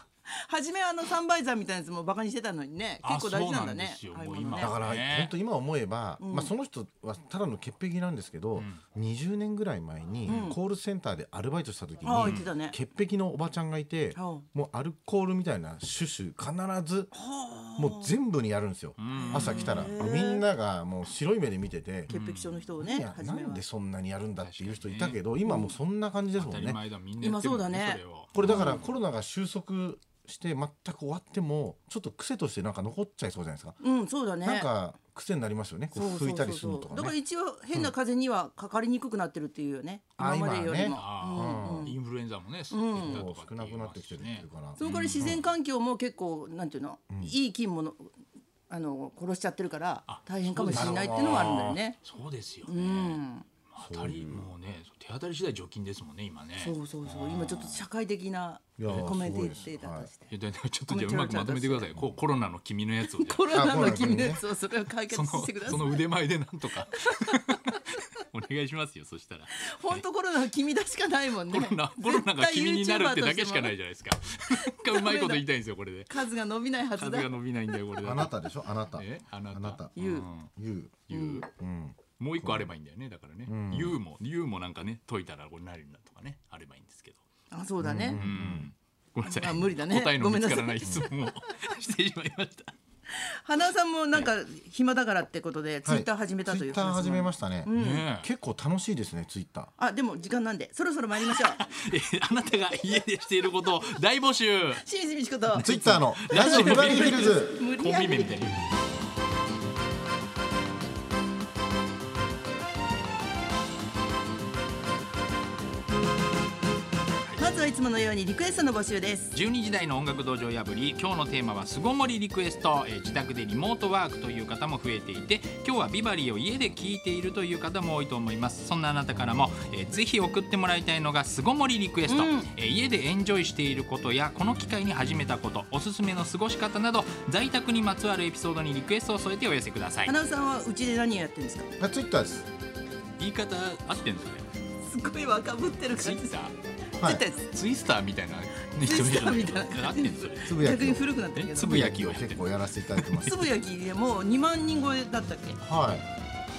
初めあのサンバイザーみたいなやつもバカにしてたのにねあ結構大事なんだねそうああなんいうものねですよもう今だからね本当今思えば、まあ、その人はただの潔癖なんですけど、20年ぐらい前にコールセンターでアルバイトした時に、ああ言ってたね潔癖のおばちゃんがいて、はあもうアルコールみたいなシュシュ必ずもう全部にやるんですよ、朝来たらみんながもう白い目で見てて。潔癖症の人をいねや初なめはんでそんなにやるんだっていう人いたけど、今もうそんな感じです当もたんりね。前だみんなやってるもん今ねそうだねそれを。これだからコロナが収束して全く終わってもちょっと癖としてなんか残っちゃいそうじゃないですか、うんそうだねなんか癖になりますよねこうそうそう拭いたりすそるうのそとうだかからね一応変な風にはかかりにくくなってるっていうよねあ今までより今もねあうんインフルエンザもね、少少なくなってきてるっていうから、その代わり自然環境も結構なんていうの、いい菌ものあの殺しちゃってるからあ大変かもしれないっていうのはあるんだよね。そうですようね。ん、当たりもうね手当たり次第除菌ですもんね今ね。そうそうそう今ちょっと社会的ないやーコメンテすごいですーターとして。いやだからちょっとじゃあうまくまとめてください。こうコロナの君のやつをじゃあコロナあコロナのの君君ねね、そうそれを解そ決のしてくださそい。の腕前でなんと かお願いしますよ。そしたら本当コロナの君だしかないもんコね。。ロナコロナが君になるってだけしかないいじゃないですか。なんかうまいこと言いたいんですよこれで。数が伸びないはず数だが。伸びないんだよこれだとあなたでしょあなたえあなたあなた言ううん言言ううんもう一個あればいいんだよねだからねん「U」も「U」もなんかね解いたらこれなるんだとかねあればいいんですけどあ、そうだね。うんごめんなさあい無理だね答えのごめ見んつなさかいらない質問を してしまいました花さんもなんか暇だからってことでツイッター始めたというツイッター始めまししたね、ねえ結構楽しいですねツイッターた。あ、でも時間なんで、そろそろ参りまし ょう。えあなたが家でしていることを大募集清水美智子と。ツイッターのラジオブラリーヒルズ無コ理ンやビ名みりたいにまずはいつものようにリクエストの募集です。 12時台の音楽道場破り今日のテーマは「巣ごもりリクエスト」えー自宅でリモートワークという方も増えていて今日はビバリーを家で聞いているという方も多いと思いますそんなあなたからも、えーぜひ送ってもらいたいのが「巣ごもりリクエスト」うんえー家でエンジョイしていることやこの機会に始めたことおすすめの過ごし方など在宅にまつわるエピソードにリクエストを添えてお寄せください花さんはうちで何をやってるんですか。あツイッターです言い方合ってんですかねすごい若ぶってるツイ感じッタだ。ーはい絶対ですツイスターみたいなツイスターみたいな合ってんですよつぶや逆きにを古くなってるけど。えつつぶぶややききをを結構やらせていただいてますつぶやきでもう2万人超えだったっけ。はい